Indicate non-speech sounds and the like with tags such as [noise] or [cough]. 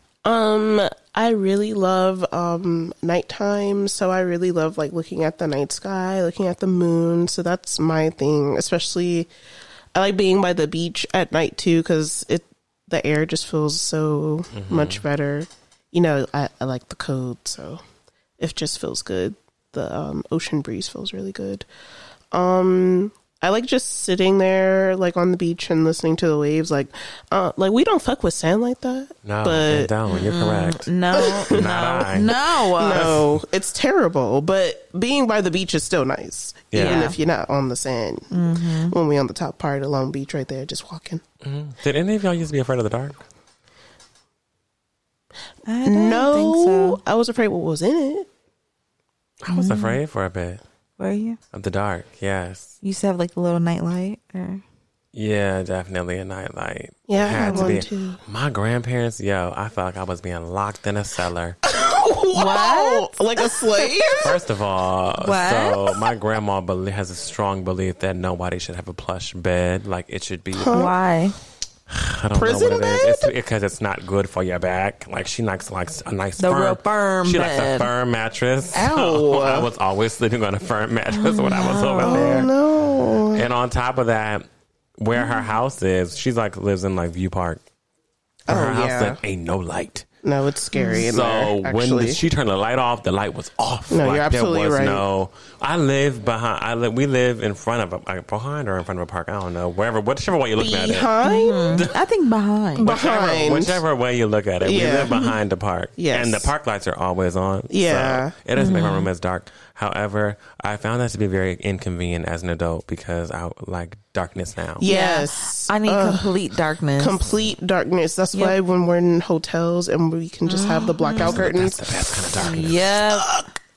Um, I really love um nighttime, so I really love like looking at the night sky, looking at the moon. So that's my thing, especially I like being by the beach at night too cuz it the air just feels so much better. You know, I, I like the cold, so it just feels good. The um, ocean breeze feels really good. Um I like just sitting there like on the beach and listening to the waves like uh like we don't fuck with sand like that. No, but I don't. You're correct. [laughs] No, mm, no, Not I. no. no, it's terrible. But being by the beach is still nice, Yeah. even Yeah. if you're not on the sand. When we on the top part of Long Beach, Mm-hmm. right there, just walking. Did any of y'all used to be afraid of the dark? I don't no, think so. I was afraid what was in [laughs] it. I Mm. was afraid for a bit Were you? of the dark. Yes. You used to have like a little nightlight or Yeah, definitely a nightlight. Yeah, I had had to be. one too. My grandparents, yo, I felt like I was being locked in a cellar. Wow, like [laughs] a slave. First of [laughs] all, What? so my grandma belie- has a strong belief that nobody should have a plush bed. Like it should be. Uh. why? I don't Prison know what it is. It's because it's not good for your back. Like she likes likes a nice The firm, real firm She likes a bed. firm mattress. Ow. [laughs] I was always sleeping on a firm mattress when I was over there. no, And on top of that, where Mm-hmm. her house is, she's like lives in like View Park. And her Oh, house yeah. like, ain't no light. no, it's scary. In So there, when actually. the, she turned the light off, the light was off. No, like, you're absolutely there was right. No, I live behind. I live. We live in front of a like, behind or in front of a park. I don't know. Wherever, whichever way you're looking at it. behind, I think behind. behind, Whichever, whichever way you look at it, we Yeah. Mm-hmm. live behind the park. Yes. And the park lights are always on. so Yeah. Mm-hmm. it doesn't make my room as dark. However, I found that to be very inconvenient as an adult because I like darkness now. yes, Uh. I need Ugh. complete Mm-hmm. darkness. complete darkness. That's Yep. why when we're in hotels and we can just have the blackout curtains. Mm-hmm. That's the best kind of darkness. Yep.